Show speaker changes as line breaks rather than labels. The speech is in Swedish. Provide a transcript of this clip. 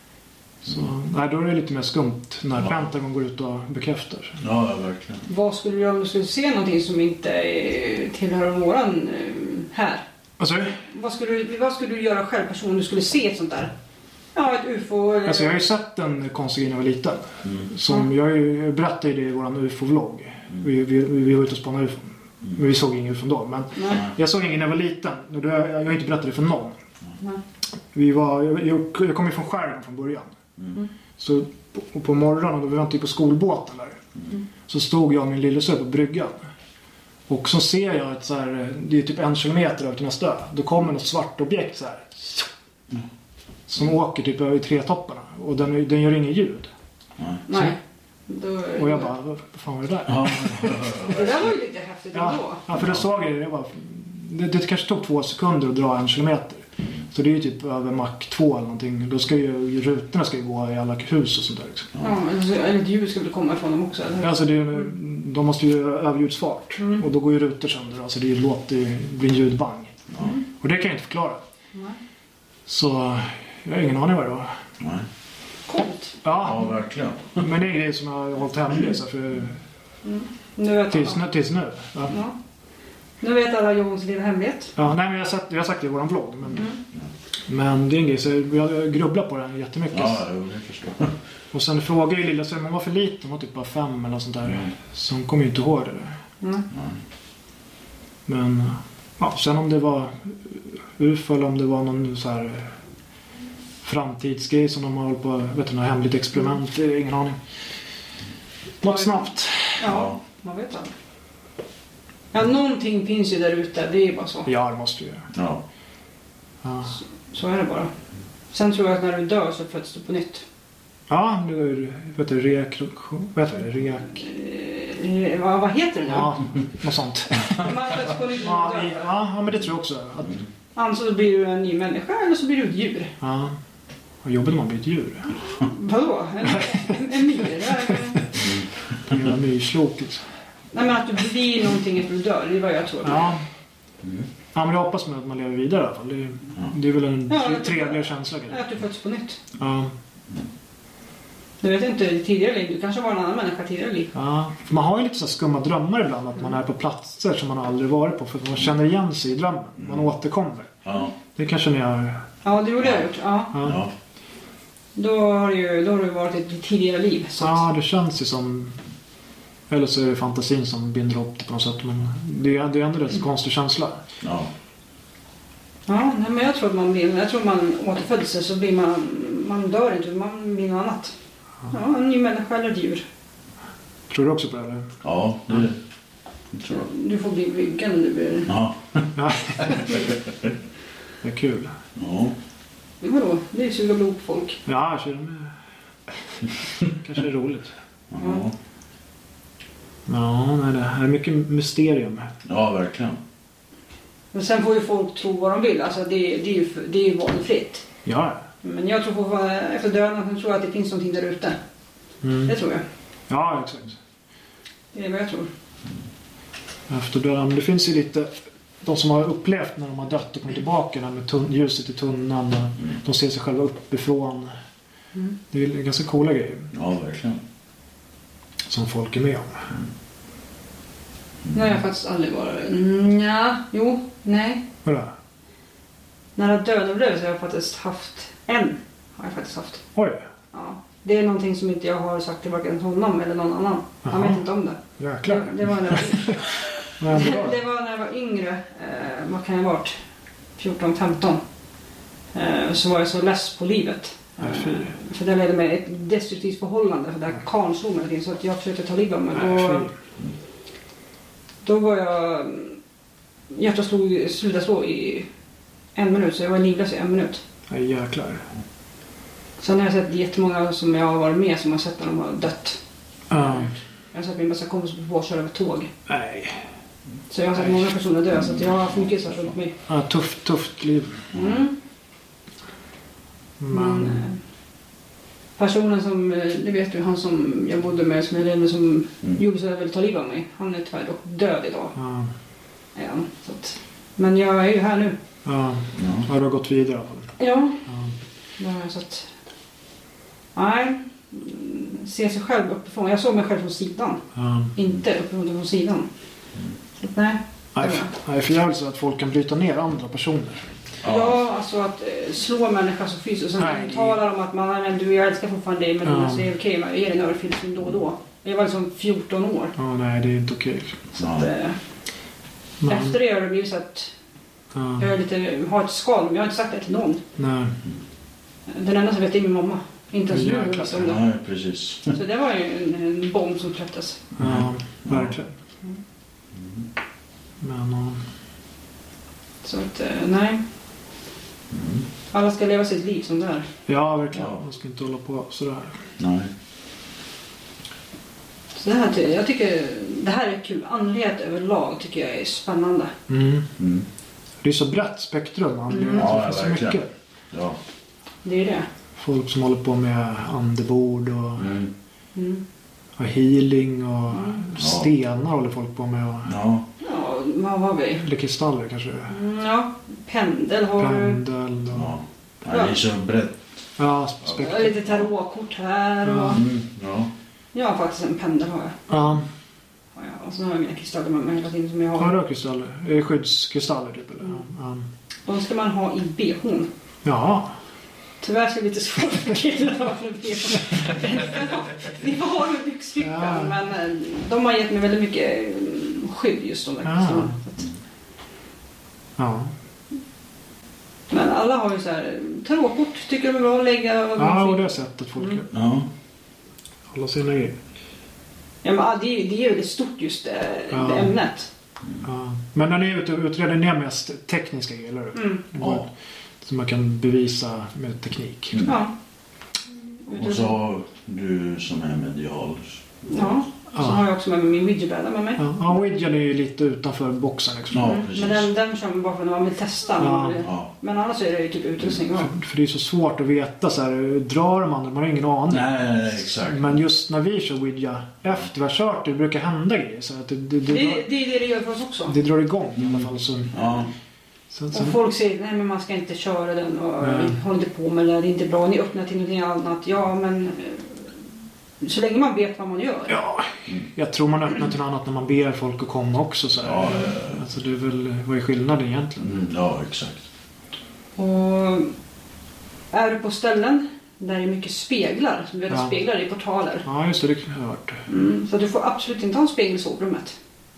Så, nej, då är det lite mer skumt när
Ja.
Pentagon går ut och bekräftar.
Ja, ja, verkligen.
Vad skulle du göra om du skulle se någonting som inte eh, tillhör våran eh, här?
Alltså,
Vad skulle, du- vad skulle du göra själv person om du skulle se ett sånt där? Ja, ett ufo eller...
alltså jag har ju sett en konstig grej när jag var liten.
Mm.
Som jag, har ju- jag berättade ju det i våran ufo-vlogg. Vi, vi, vi var ute och spanade ufon. Men vi såg ingen ufon då. Men
Nej.
jag såg ingen när jag var liten. Och det, jag har inte berättat det för någon.
Nej.
Vi var, jag, jag, jag kom ju från skärgården från början.
Mm.
Så på, på morgonen, då vi väntade på skolbåten där.
Mm.
Så stod jag och min lillasyrra på bryggan. Och så ser jag att så här, det är typ en kilometer över till nästa ö. Då kommer något svart objekt så här. Som
Mm.
åker typ över trätopparna. Och den, den gör inget ljud.
Nej.
Nej. Då,
Och jag bara, vad fan var det där?
Ja.
Det där var ju lite häftigt
Ja,
ändå.
ja för då såg jag det. Jag bara, det, det kanske tog två sekunder att dra en kilometer.
Mm.
Så det är ju typ över mack 2 eller någonting. Då ska ju rutorna ska ju gå i alla hus och sånt där. Liksom.
Ja, alltså, eller ett ljud skulle komma ifrån dem också. Eller? hur?
Alltså det, är- de måste ju göra överljudsfart. Och då går ju rutor sönder. Alltså det är ju låt, det blir en ljudbang. Och det kan jag inte förklara.
Nej.
Så jag har ingen aning vad det var.
Nej.
Coolt.
Ja,
Ja,
verkligen.
men det är en grej som jag har hållit hemlig så här, för,
Mm. Nu vet
tills,
alla.
nu- tills nu. Ja.
Ja. Nu vet alla Johans lilla hemlighet.
Ja, nej, men jag har sagt, jag har sagt det i våran vlogg. Men,
Mm.
men det är en grej, så jag, jag grubblar på den jättemycket.
Ja, jo, det förstår jag.
Och sen frågade ju lilla Sven, hon var för liten, hon var typ bara fem eller något sånt där.
Mm.
Så hon kom ju inte ihåg det där.
Mm.
Men eh, ja, sen om det var UFO eller om det var någon så här eh, framtidsgrej som de har hållit på, vet du, något hemligt experiment, det är ingen aning. Något snabbt.
Ja, man vet aldrig. Ja, någonting finns ju där ute. Det är bara så.
Ja, det måste ju.
Ja.
Ja,
Så är det bara. Sen tror jag att när du dör så föds du på nytt.
ja nu är det, vet du, reaktion, vet du, reak...
Eh, vad, vad heter det nu?
Ja, något sånt.
Man föds på nytt när
Ja,
man
i-
dör.
ja, men det tror jag också. Att,
Antingen så blir du en ny människa eller så blir du ett djur.
ja. Vad jobbigt om man blir ett djur.
Vadå? En, en, en myra?
En jävla myrslok liksom.
Nej men att du blir någonting efter du dör, det är vad jag tror.
Ja. ja, men jag hoppas med att man lever vidare i alla fall. Det är, det är väl en
Ja,
tre-
det-
trevligare känsla kanske.
Att du föds på nytt.
Ja.
Du vet inte i tidigare liv, du kanske var en annan människa i tidigare liv.
Ja, för man har ju lite så här skumma drömmar ibland. Att man är på platser som man aldrig varit på. För att man känner igen sig i drömmen. Man återkommer.
Ja.
Det kanske ni har...
Ja, det gjorde jag gjort. Ja.
Ja.
Ja.
Då har, du, ju- då har du varit i ditt tidigare liv. Så att,
Ja, det känns ju som... Eller så är det fantasin som binder upp det på något sätt. Men det är, det är ändå rätt konstig känsla.
Ja.
ja, nej, men jag tror att man blir, jag tror man återföds så blir man, man dör inte, man blir något annat. Ja, en ny människa eller ett djur.
Tror du också på det? Eller?
Ja, det, det tror jag.
Du får bli bryggan när du blir...
Ja.
Ja. det är kul.
ja.
Vadå? Det är ju suga blod på folk.
Ja, så är det med. Kanske är roligt.
Ja.
Ja, nej, det här är mycket mysterium.
ja, verkligen.
Men sen får ju folk tro vad de vill. Alltså det, det, är, ju, för- det är ju valfritt.
Ja,
Men jag tror fortfarande, efter döden, så tror jag att det finns någonting där ute. Det
mm.
tror jag.
ja exakt.
Det är vad jag tror.
Efter döden. Men Det finns ju lite... De som har upplevt när de har dött och kommit tillbaka, det här med tun- ljuset i tunnan. Och de ser sig själva uppifrån.
Mm.
Det är ju ganska coola grejer
Ja, verkligen.
som folk är med om.
Nu har jag faktiskt aldrig varit... Mm, ja, jo, nej.
Vadå?
Nära döden-upplevelse har jag faktiskt haft en. Har jag faktiskt haft.
Oj,
Ja. Det är någonting som inte jag har sagt till varken honom eller någon annan. Han
Jaha.
vet inte om det. Det,
jäklar.
det, var, när jag,
Vad hände då?
det var när jag var yngre. Eh, vad kan jag ha varit? 14, 15. Eh, så var jag så less på livet. Eh,
Nej, fy.
För det ledde mig i ett destruktivt förhållande. För där karln slog mig hela tiden, så att jag försökte ta livet av mig.
Nej,
Då,
fy.
Då var jag... Hjärtat slog, slutade slå i en minut, så jag var livlös i en minut.
Nej, jäklar.
Sen har jag sett jättemånga som jag har varit med som har sett när de har dött.
Ja.
Jag har sett min bästa kompis bli påkörd av ett tåg.
nej.
Så jag har sett många personer dö, så att jag har haft mycket så här runt mig.
Ja, tufft, tufft liv.
Mm. Men,
Men...
eh, personen som, eh, det vet du, han som jag bodde med, som jag levde med, som
Mm.
gjorde så att jag ville ta livet av mig. Han är tyvärr dock död idag.
Ja,
är han. så att, men jag är ju här nu.
ja.
Ja.
ja, du har gått vidare i alla fall.
Ja,
Ja.
Det har jag sett. Nej. mm, Se sig själv uppifrån. Jag såg mig själv från sidan.
Ja.
Inte uppifrån utan från sidan. Så att, nej.
Nej, f- nej, för jävligt så att folk kan bryta ner andra personer.
Ja.
Ja, alltså att eh, slå människor så fysiskt. Och sen
Nej.
talar de om att man, nej, men du jag älskar fortfarande dig men
Ja.
alltså, det är okej, jag ger dig en örfil då och då. Jag var liksom 14 år.
Ja, nej, det är inte okej.
Så att, eh,
Men,
efter det har det blivit så att
ja,
jag är lite, har ett skal, men jag har inte sagt det till någon.
nej.
Den enda som vet det är min mamma. Inte ens
Jäklar.
du vet om det.
Nej, precis.
Så det var ju en, en bomb som släpptes. Mm.
Ja, verkligen. Men,
eh,
ja.
Så att, eh, nej. Alla ska leva sitt liv som det är.
ja, verkligen.
Ja.
Man ska inte hålla på sådär.
Nej.
Så det här, ty- jag tycker, det här är kul. Andlighet överlag tycker jag är spännande.
Mm.
Mm.
Det är så brett spektrum. Mm.
Mm.
Ja,
Ja,
det finns så
verkligen.
mycket.
Ja.
Det är det.
Folk som håller på med andebord och,
Mm.
Mm.
och healing och
Mm.
stenar håller folk på med. Och,
Ja.
Ja, vad har vi?
Eller kristaller kanske.
Mm, ja, pendel har du.
Pendel och...
ja. Nej, det är så brett.
Ja,
Ja,
spektrum.
Lite tarotkort här och...
Ja.
Mm. Ja.
Jag har faktiskt en pendel har jag.
Ja.
Har jag. Och så har jag mina kristaller med mig hela tiden som jag
Ja,
har.
det är kristaller. Det är Skyddskristaller typ eller?
Mm.
Ja.
De ska man ha i bhn.
Jaha.
Tyvärr så är det lite svårt för killar att ha med bh. Ni får ha dem i byxfickan.
Ja.
Men eh, de har gett mig väldigt mycket eh, skydd just de där
Ja.
kristalerna. Så att-
Ja.
Men alla har ju så här eh, tarotkort. Tycker de är bra att lägga. Och
Ja, och det sättet folk
Mm.
Ja.
håller sina grejer.
ja, men, ah, det, är, ju- det är ju väldigt stort just det,
Ja.
det ämnet.
Ja. Men när ni är ute och utreder, ni har mest tekniska grejer, eller hur?
Mm.
Det går-
Ja.
Som man kan bevisa med teknik.
Mm.
Ja.
Och så har du som är medial.
Ja. Och så
Ja.
har jag också med mig min widgetbräda med mig.
Ja, ja widgen är ju lite utanför boxen liksom.
Ja,
Mm.
precis.
Men den, den kör man bara för när man vill testa.
Ja.
Man vill-
Ja.
Men annars är det ju typ utrustning. Ja.
För, för det är så svårt att veta så här, drar de andra? Man har ingen aning.
Nej, exakt.
Men just när vi kör Ouija, efter vi har kört det, brukar hända grejer. Så att det, det, det,
Det,
drar,
det är det det gör för oss också.
det drar igång i alla
Mm.
fall. Så,
Ja.
sen,
Och
sen,
folk säger nej men man ska inte köra den och
Nej.
håll inte på med det, det är inte bra, ni öppnar till någonting annat. Ja men eh, så länge man vet vad man gör.
ja,
Mm.
jag tror man öppnar till något annat när man ber folk att komma också. Så här.
Ja, ja, ja.
Alltså det är väl, vad är skillnaden egentligen?
Mm, ja, exakt.
Och är du på ställen Där det är mycket speglar. Som vi vet att
Ja.
speglar är portaler.
Ja, just det. Det har jag hört.
Mm. Så du får absolut inte ha en spegel i sovrummet.